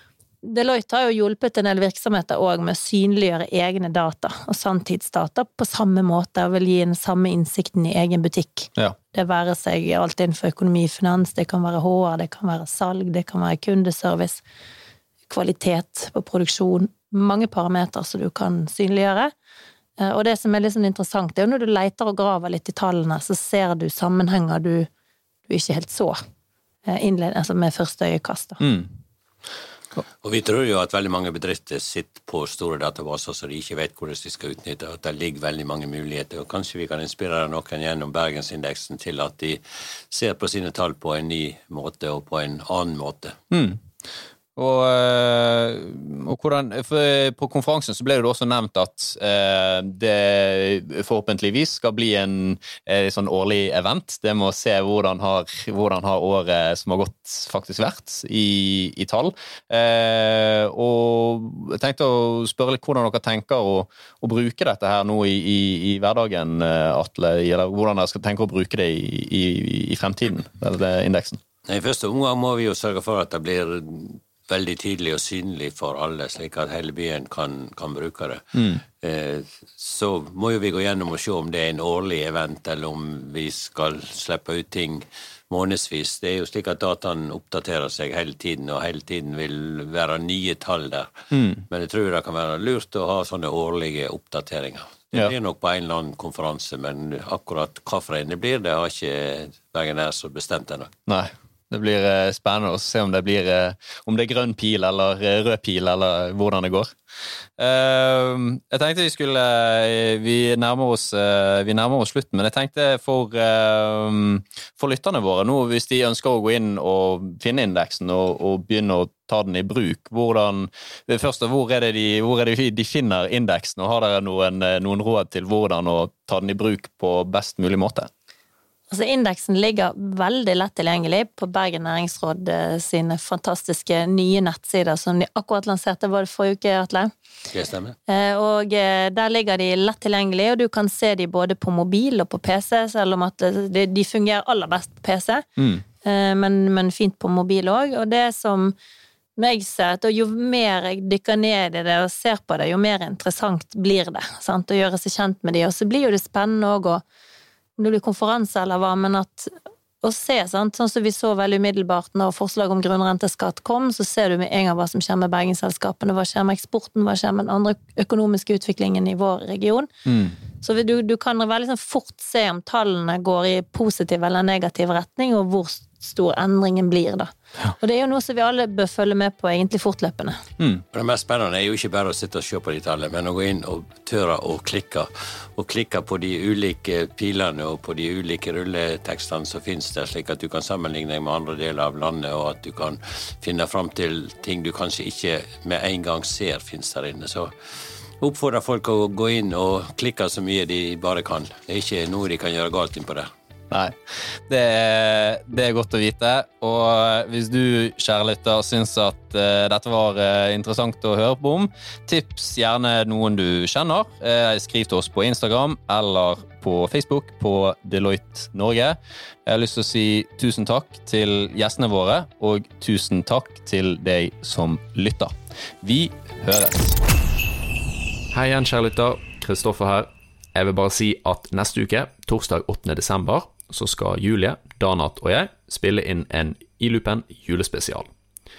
Deloitte har jo hjulpet en del virksomheter òg med å synliggjøre egne data og sanntidsdata på samme måte, og vil gi den samme innsikten i egen butikk. Ja. Det være seg alt innenfor økonomi, finans, det kan være HR, det kan være salg, det kan være kundeservice, kvalitet på produksjon, mange parametere som du kan synliggjøre. Eh, Og det som er sånn interessant, det er jo når du leter og graver litt i tallene, så ser du sammenhenger du, du ikke helt så eh, innled, altså med første øyekast. Mm. Og vi tror jo at veldig mange bedrifter sitter på store databaser så de ikke vet hvordan de skal utnytte, og at det ligger veldig mange muligheter. Og kanskje vi kan inspirere noen gjennom Bergensindeksen til at de ser på sine tall på en ny måte og på en annen måte. Mm. Og, eh, og hvordan, for På konferansen så ble det også nevnt at eh, det forhåpentligvis skal bli en en sånn årlig event. Det med å se hvordan har, hvordan har året som har gått, faktisk vært i, i tall. Eh, og jeg tenkte å spørre litt hvordan dere tenker å, å bruke dette her nå i, i, i hverdagen, eh, Atle. Eller hvordan dere skal tenke å bruke det i fremtiden, denne indeksen. I første omgang må vi jo sørge for at det blir veldig tydelig og synlig for alle, slik at hele byen kan, kan bruke det. Eh, så må jo vi gå gjennom og se om det er en årlig event, eller om vi skal slippe ut ting månedsvis. Det er jo slik at dataen oppdaterer seg hele tiden, og hele tiden vil være nye tall der. Men jeg tror det kan være lurt å ha sånne årlige oppdateringer. Det Ja. blir nok på en eller annen konferanse, men akkurat hvilken det blir, det har ikke Bergen Ærs bestemt ennå. Det blir eh, spennende å se om det blir eh, om det er grønn pil eller eh, rød pil, eller hvordan det går. Eh, jeg tenkte vi skulle Vi nærmer oss, vi nærmer oss slutten, men jeg tenkte for, eh, for lytterne våre nå, hvis de ønsker å gå inn og finne indeksen og, og begynne å ta den i bruk, hvordan først, hvor er det de, er det de finner indeksen, og har dere noen, noen råd til hvordan å ta den i bruk på best mulig måte? Altså, indeksen ligger veldig lett tilgjengelig på Bergen næringsråd eh, sine fantastiske nye nettsider som de akkurat lanserte, var det forrige uke, Atle? Det stemmer? Eh, Og eh, der ligger de lett tilgjengelig, og du kan se de både på mobil og på PC, selv om at de, fungerer aller best på PC, Mm. men, men fint på mobil òg. Og det som jeg ser, at jo mer jeg dykker ned i det og ser på det, jo mer interessant blir det. Sant? Å gjøre seg kjent med de, og så blir jo det spennende òg å om det blir konferanse eller hva, men at å se, sant? sånn som vi så veldig umiddelbart når forslaget om grunnrenteskatt kom, så ser du med en gang hva som skjer med bergingsselskapene, hva skjer med eksporten, hva skjer med den andre økonomiske utviklingen i vår region. Mm. Så du, du, kan veldig sånn fort se om tallene går i positiv eller negativ retning, og hvor stor endringen blir, da. Ja. Og det er jo noe som vi alle bør følge med på egentlig fortløpende. Mm. Og Det mest spennende er jo ikke bare å sitte og se på de tallene, men å gå inn og tørre å klikke. Og klikke på de ulike pilene og på de ulike rulletekstene som finnes der, slik at du kan sammenligne deg med andre deler av landet, og at du kan finne fram til ting du kanskje ikke med en gang ser finnes der inne. Så oppfordrer folk å gå inn og klikke så mye de bare kan. Det er ikke noe de kan gjøre galt innpå der. Nei. Det er, det er, godt å vite. Og hvis du, kjære lytter, syns at uh, dette var uh, interessant å høre på om, tips gjerne noen du kjenner. Uh, skriv til oss på Instagram eller på Facebook på Deloitte Norge. Jeg har lyst til å si tusen takk til gjestene våre, og tusen takk til deg som lytter. Vi høres. Hei igjen, kjære lytter. Kristoffer her. Jeg vil bare si at neste uke, torsdag 8. desember, så skal Julie, Danat og jeg spille inn en Ilupen julespesial.